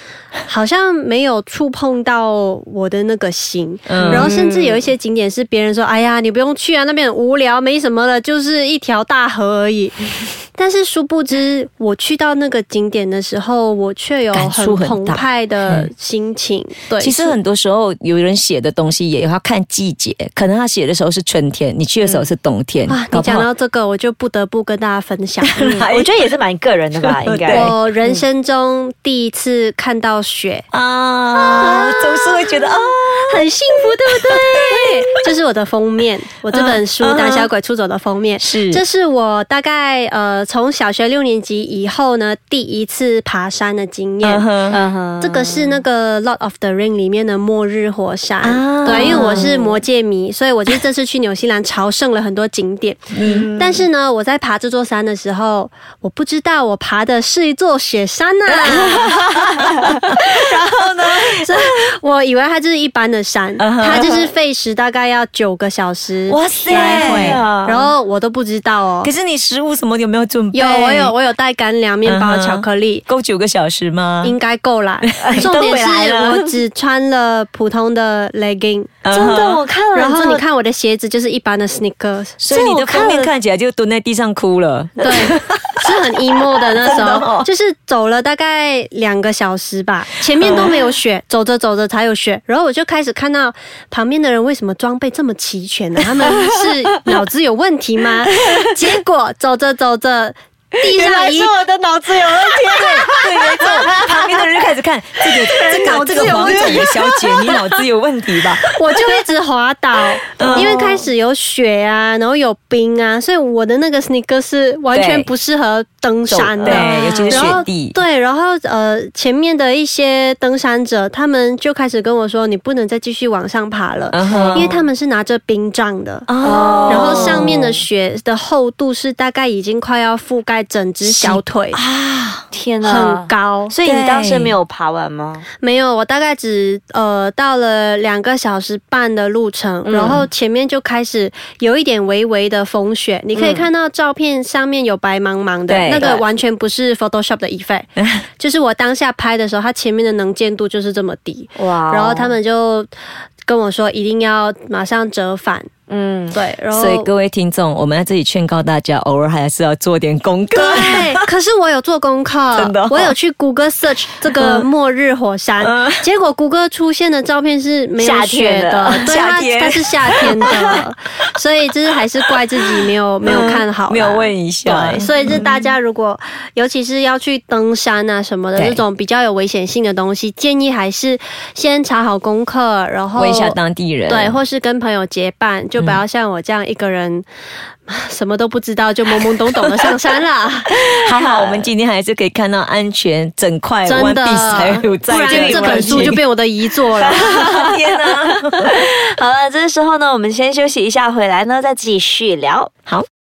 好像没有触碰到我的那个心。嗯然后甚至有一些景点是别人说，哎呀，你不用去啊，那边很无聊，没什么了，就是一条大河而已。但是殊不知，我去到那个景点的时候，我却有感很触很澎大湃的嗯心情。对，其实很多时候有人写的东西也要看季节，可能他写的时候是春天，你去的时候是冬天，啊，搞不你讲好到这个，我就不得不跟大家分享。我觉得也是蛮个人的 吧，应该。我人生中第一次看到雪，啊，总是会觉得啊，嗯很幸福，对不对？ 这是我的封面，我这本书嗯嗯《胆小鬼出走》的封面。是这是我大概呃从小学六年级以后呢第一次爬山的经验。嗯哼，嗯哼这个是那个《Lord of the Ring》里面的末日火山，啊对，因为我是魔界迷，所以我就是这次去纽西兰朝圣了很多景点。嗯，但是呢，我在爬这座山的时候，我不知道我爬的是一座雪山呐、嗯 然后呢，这我以为它就是一般的山，嗯哼它就是费时大概要九个小时哇塞哦来回，啊然后我都不知道哦可。是你食物什么有没有准备？有我有我有带干粮、面包、嗯哼巧克力。够九个小时吗？应该够啦。重点都回来是了我只穿了普通的 legging，嗯真的，哦我看了，然后真你的看我的鞋子就是一般的 sneakers。所以你的这我看封面了看起来就蹲在地上哭了。对，是很 emo 的那时候，就是走了大概两个小时吧，前面都没有雪，走着走着才有雪，然后我就开始看到旁边的人为什么装备这么齐全啊呢、他们是脑子有问题吗？结果走着走着，地原来上是一我的脑子有问题。对，没错，旁边的人就开始看这个这脑个子这有个黄问姐小姐，你脑子有问题吧？ 我就一直滑倒，嗯因为开始有雪啊，然后有冰啊，所以我的那个 sneaker 是完全对不适合登山的。对，尤其是然后雪地。对，然后呃，前面的一些登山者，他们就开始跟我说，你不能再继续往上爬了，嗯哼因为他们是拿着冰杖的。哦然后上面的雪的厚度是大概已经快要覆盖整只小腿，啊， 天很高。所以你当时对没有爬完吗？没有，我大概只呃到了两个小时半的路程，嗯然后前面就开始有一点微微的风雪，你可以看到照片上面有白茫茫的，对那个对完全不是 Photoshop 的 effect，就是 我当下拍的时候，它前面的能见度就是这么低，哦哇哦然后他们就跟我说一定要马上折返，嗯，对，然后所以各位听众，我们在这里劝告大家，偶尔还是要做点功课。对， 可是我有做功课，真的哦我有去谷歌 search 这个末日火山，结果谷歌出现的照片是没有夏雪天的的，嗯对，夏它天它是夏天的， 所以就是还是怪自己没有没有看好啦，没有问一下对，。所以就是大家如果，尤其是要去登山啊什么的对这种比较有危险性的东西，建议还是先查好功课，然后问一下当地人，对，或是跟朋友结伴，就不要像我这样一个人、 什么都不知道，就懵懵懂懂的上山了。还好我们今天还是可以看到安全整块真哎 One 的 Piece 还有，在不然里这本书就变我的遗 作了。天哪！ 好了，这时候呢，我们先休息一下，回来呢再继续聊。好，